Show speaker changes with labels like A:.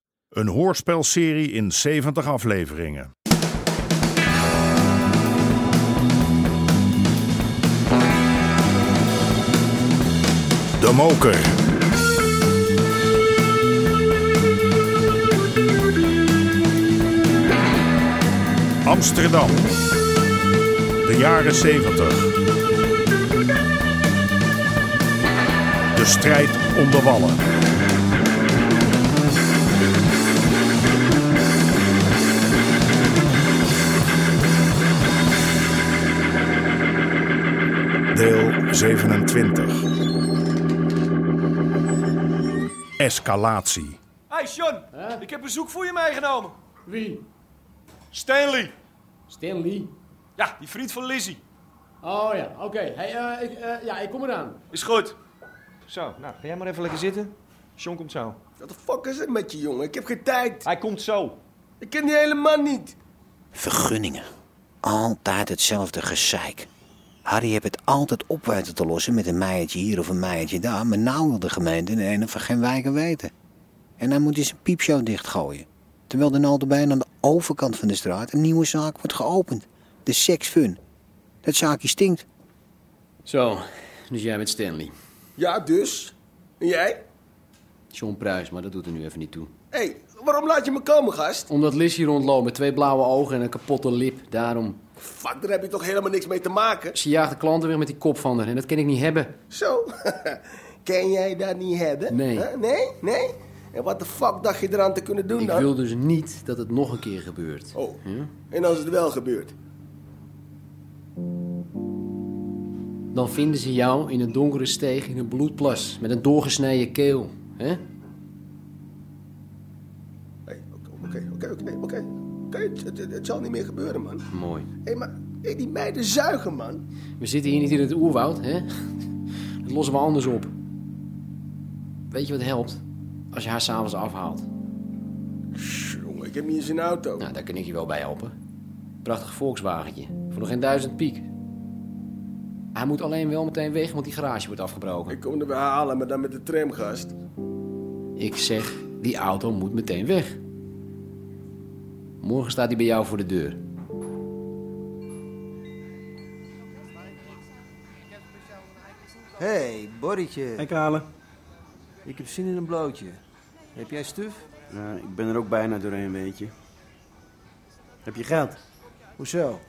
A: een hoorspelserie in 70 afleveringen. De Moker. Amsterdam. De jaren 70. De strijd om de wallen. Deel 27. Escalatie.
B: Hey Sean, ik heb bezoek voor je meegenomen.
C: Wie?
B: Stanley.
C: Stanley.
B: Ja, die vriend van Lizzie.
C: Oh ja, oké. Hey, eh, ik, eh, ja, ik kom eraan.
B: Is goed. Zo, nou, ga jij maar even lekker zitten. Sean komt zo.
D: Wat de fuck is het met je, jongen? Ik heb geen tijd.
B: Hij komt zo.
D: Ik ken die hele man niet.
E: Vergunningen. Altijd hetzelfde gezeik. Harry heeft het altijd op weten te lossen met een meiertje hier of een meiertje daar. Maar nou wil de gemeente in een of geen wijken weten. En dan moet hij zijn piepshow dichtgooien. Terwijl de notabene aan de overkant van de straat een nieuwe zaak wordt geopend. De seksfun. Dat zaakje stinkt.
C: Zo, dus jij bent Stanley.
D: Ja, dus? En jij?
C: John Pruis, maar dat doet er nu even niet toe.
D: Hé, hey, waarom laat je me komen, gast?
C: Omdat Liz hier rondloopt met twee blauwe ogen en een kapotte lip. Daarom.
D: Fuck, daar heb je toch helemaal niks mee te maken?
C: Ze jaagt de klanten weer met die kop van haar en dat kan ik niet hebben.
D: Zo? Ken jij dat niet hebben?
C: Nee.
D: Huh? Nee? Nee? En wat de fuck dacht je eraan te kunnen doen
C: Ik
D: dan?
C: wil dus niet dat het nog een keer gebeurt.
D: Oh, en als het wel gebeurt?
C: Dan vinden ze jou in een donkere steeg in een bloedplas met een doorgesneden keel. hè?
D: Hé, oké, oké, oké, oké, oké. Oké, het- het- het- Het zal niet meer gebeuren, man. Hé,
C: Mooi.
D: maar hey, die meiden zuigen, man.
C: We zitten hier niet in het oerwoud, hè? Dat lossen we anders op. Weet je wat helpt? Als je haar s'avonds afhaalt.
D: Jongen, ik heb hier zijn auto.
C: Nou, daar kan ik je wel bij helpen. Prachtig Volkswagentje. Voor nog geen duizend piek. Hij moet alleen wel meteen weg, want die garage wordt afgebroken.
D: Ik kom er weer halen, maar dan met de tram, gast.
C: Ik zeg, die auto moet meteen weg. Morgen staat hij bij jou voor de deur.
F: hey, Borretje.
G: Hey Kale.
F: Ik heb zin in een blootje. Heb jij stuf?
G: Nou, ik ben er ook bijna doorheen, weet je. Heb je geld? Nou,
F: Hoezo?